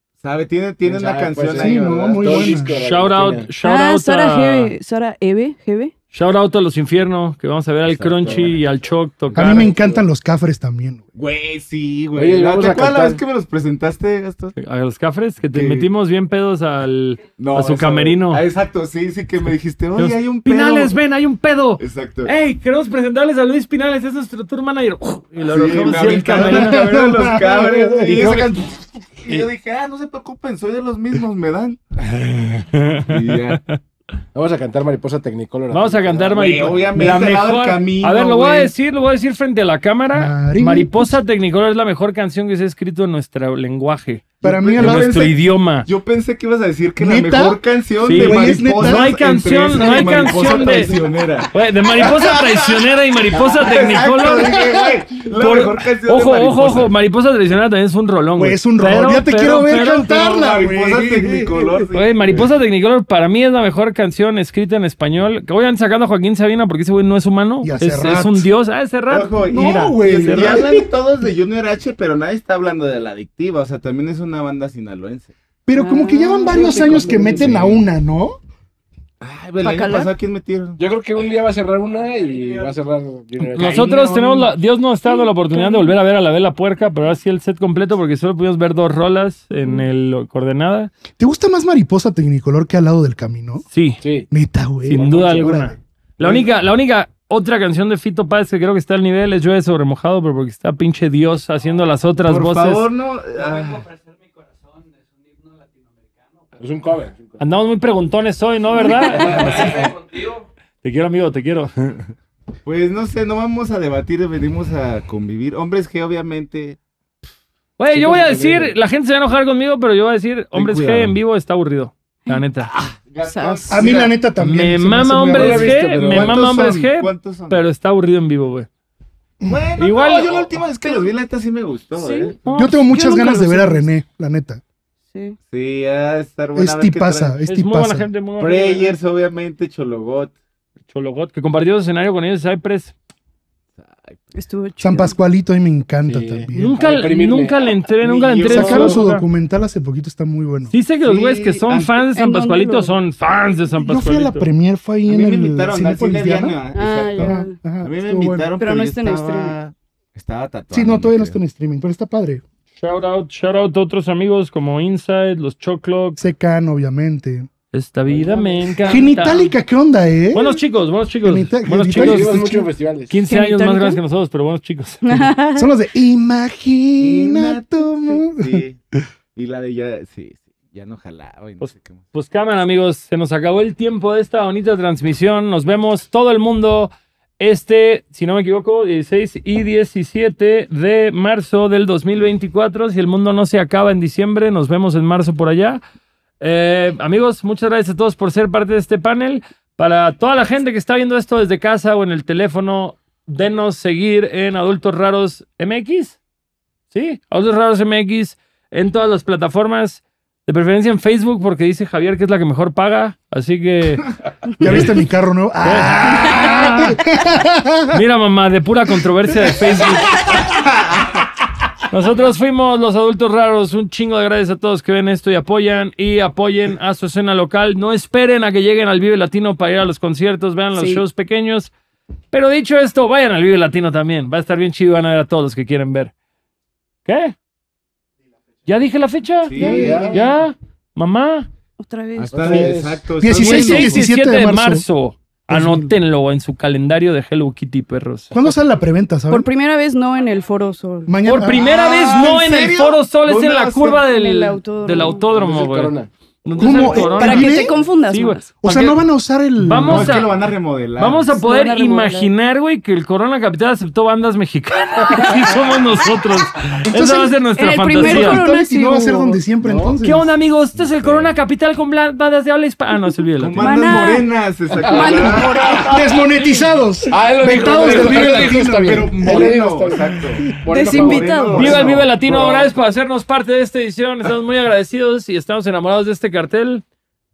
¿Sabe? Tienen, tienen Ya, la canción pues, ahí. sí, no, ¿verdad? muy Todo buena. disco de la Shout out, Argentina. shout Ah, out Sara a... Gebe. Sara Eve, Gebe. Shout out a los infiernos, que vamos a ver al Exacto. Crunchy y al Choc tocar. A mí me encantan los cafres también. güey. Güey, Oye, sí, güey. ¿No vamos ¿Te a acuerdas la cantar. vez que me los presentaste, Gastón? A los cafres, que te Sí. metimos bien pedos al No, a su eso- camerino. Ah, exacto, sí, sí, que me dijiste, oye, Los Eh, hay un pedo. Pinales, ven, hay un pedo. Exacto. ¡Ey! Queremos presentarles a Luis Pinales, es nuestro tour manager. Uf, Y lo Sí, arrojamos me así al aventaron camerino. el cabrón de los cabres, güey, Y y yo- sacan- Y yo dije, ah, no se preocupen, soy de los mismos, me dan. Y ya. Vamos a cantar Mariposa Technicolor. Vamos a cantar Güey, Mariposa. obviamente, La al lado del mejor. camino, a ver, lo voy a güey. decir, lo voy a decir frente a la cámara. Mariposa. Mariposa Tecnicolor es la mejor canción que se ha escrito en nuestro lenguaje. Para mí, Yo en Alba- nuestro pensé- idioma. Yo pensé que ibas a decir que la ¿Neta? mejor canción Sí, de güey, es neta. mariposa. No hay canción, no hay canción de- traicionera. Güey, de mariposa traicionera y mariposa tecnicolor. La Por- mejor canción Ojo, de ojo, mariposa. ojo. Mariposa tradicional también es un rolón, güey, güey. es un rollo. Pero- ya te pero- quiero ver pero- cantarla, Mariposa güey. Tecnicolor, sí. Güey, Mariposa Tecnicolor para mí es la mejor canción escrita en español. Que obviamente sacando a Joaquín Sabina porque ese güey no es humano. Y a Es, es Serrat. un dios. Ah, ese rato. Ojo, y- No, mira, güey, y- Y cerrar. hablan todos de Junior H, pero nadie está hablando de la adictiva. O sea, también es una banda sinaloense. Pero como que llevan Ah, varios sí, años sí, que sí. meten a una, ¿no? Ay, güey, el año ¿Bacalar? pasado, ¿quién metieron? Yo creo que un día va a cerrar una y va a cerrar Junior H. Nosotros tenemos la, Dios nos está dando la oportunidad de volver a ver a la vela puerca, pero ahora sí el set completo porque solo pudimos ver dos rolas Mm. en el coordenada. ¿Te gusta más Mariposa Tecnicolor que al lado del camino? Sí, Sí. Neta, güey. sin duda Órale. alguna. La única, la única otra canción de Fito Páez que creo que está al nivel es Llueve sobre mojado, pero porque está pinche Dios haciendo las otras Por voces. favor, no. ah, Es un cover. es un cover. Andamos muy preguntones hoy, ¿no, verdad? te quiero, amigo, te quiero. pues no sé, no vamos a debatir, venimos a convivir. Hombres que obviamente. Güey, yo voy a Súper decir, increíble. la gente se va a enojar conmigo, pero yo voy a decir, hombres G cuidado. en vivo está aburrido. La neta. Sas. A mí, la neta, también. Me se mama hace muy hombres agradable. he G, visto, pero- me ¿Cuántos mama hombres son? G, ¿Cuántos son? pero está aburrido en vivo, güey. Bueno, Igual- no, yo la última vez que los vi, la neta sí me gustó, Sí. ¿eh? Yo tengo muchas nunca ganas de los ver a he visto. René, la neta. Sí. Sí, ha de estar buena. a ver qué trae. Es tipaza, es Es muy buena tipaza. gente, muy buena gente. Prayers, obviamente, Chologot. Chologot, que compartió escenario con ellos, Cypress. Estuvo chido. San Pascualito a mí me encanta Sí. también. Nunca, Para deprimirme. nunca le entré, nunca le Ni entré. yo. en Sacaron su su boca. documental hace poquito, está muy bueno. Sí sé que los Sí, güeyes que son antes- fans de San ¿en dónde Pascualito lo- son fans de San Yo fui a la Pascualito. premier, fue ahí A en mí me el invitaron a Cinépolis Cine Diana. Diana. Ah, exacto. ya. Ajá, ajá, A mí me estuvo bueno. invitaron, Pero pero, no yo está en estaba... Estaba tatuado. Sí, no, todavía no está en streaming, pero está padre. Shout out, shout out a otros amigos como Inside, los Choclocks. Secan, obviamente. Esta vida me encanta. Genitalica, ¿qué onda, eh? Buenos chicos, buenos chicos. Genita- buenos Sí, genitalica chicos. llevan está muchos chido. festivales. 15 años más ¿Genitalica? grandes que nosotros, pero buenos chicos. Son los de Imagina tu mu- Sí. Y la de ya, sí, sí, ya no jalaba y no Pues- sé qué más. Pues cámara, amigos, se nos acabó el tiempo de esta bonita transmisión. Nos vemos todo el mundo este, si no me equivoco, 16 y 17 de marzo del 2024. Si el mundo no se acaba en diciembre, nos vemos en marzo por allá. Eh, amigos, muchas gracias a todos por ser parte de este panel. Para toda la gente que está viendo esto desde casa o en el teléfono, denos seguir en Adultos Raros MX. Sí, Adultos Raros MX en todas las plataformas. De preferencia en Facebook porque dice Javier que es la que mejor paga. Así que... ¿Ya viste mi carro nuevo? ¡Ah! Mira, mamá, de pura controversia de Facebook. Nosotros fuimos los adultos raros. Un chingo de gracias a todos que ven esto y apoyan. Y apoyen a su escena local. No esperen a que lleguen al Vive Latino para ir a los conciertos. Vean los Sí. shows pequeños. Pero dicho esto, vayan al Vive Latino también. Va a estar bien chido. Van a ver a todos los que quieren ver. ¿Qué? ¿Ya dije la fecha? Sí, ¿Ya? ya. ¿Ya? ¿Mamá? Otra vez. Hasta Otra vez. exacto. 16 estás y muy- 17 de marzo. Anótenlo en su calendario de Hello Kitty, perros. ¿Cuándo sale la preventa, Por sabes? primera vez no en el Foro Sol. Mañana. Por primera Ah, vez no en, ¿en el serio? Foro Sol, es ¿Dónde en va la a curva ser? del, En el autódromo. del autódromo, Entonces, güey. Corona. Donde es el ¿Cómo? Corona. Para que ¿Vive? te confundas Sí, güey. más. O sea, Porque no van a usar el. Vamos No, es a- que lo van a remodelar. Vamos a Van a poder remodelar. imaginar, güey, que el Corona Capital aceptó bandas mexicanas. Así somos nosotros. Esa va a ser nuestra en el primer fantasía. Corona Capital y sí no va a ser hubo. donde siempre, No. entonces. ¿Qué onda, amigos? Este es el Corona Capital con blan- bandas de habla hispana. Ah, no, se olvidó. Con la- bandas Maná. morenas, exacto. Desmonetizados. Ah, él lo dijo, Vetados él lo dijo, del Vive él lo dijo, Latino, está bien. Pero Él lo dijo, moreno, está bien. exacto. Por eso Desinvitado. favorito, por Viva el eso. Vive Latino, Bro. gracias por hacernos parte de esta edición. Estamos muy agradecidos y estamos enamorados de este cartel.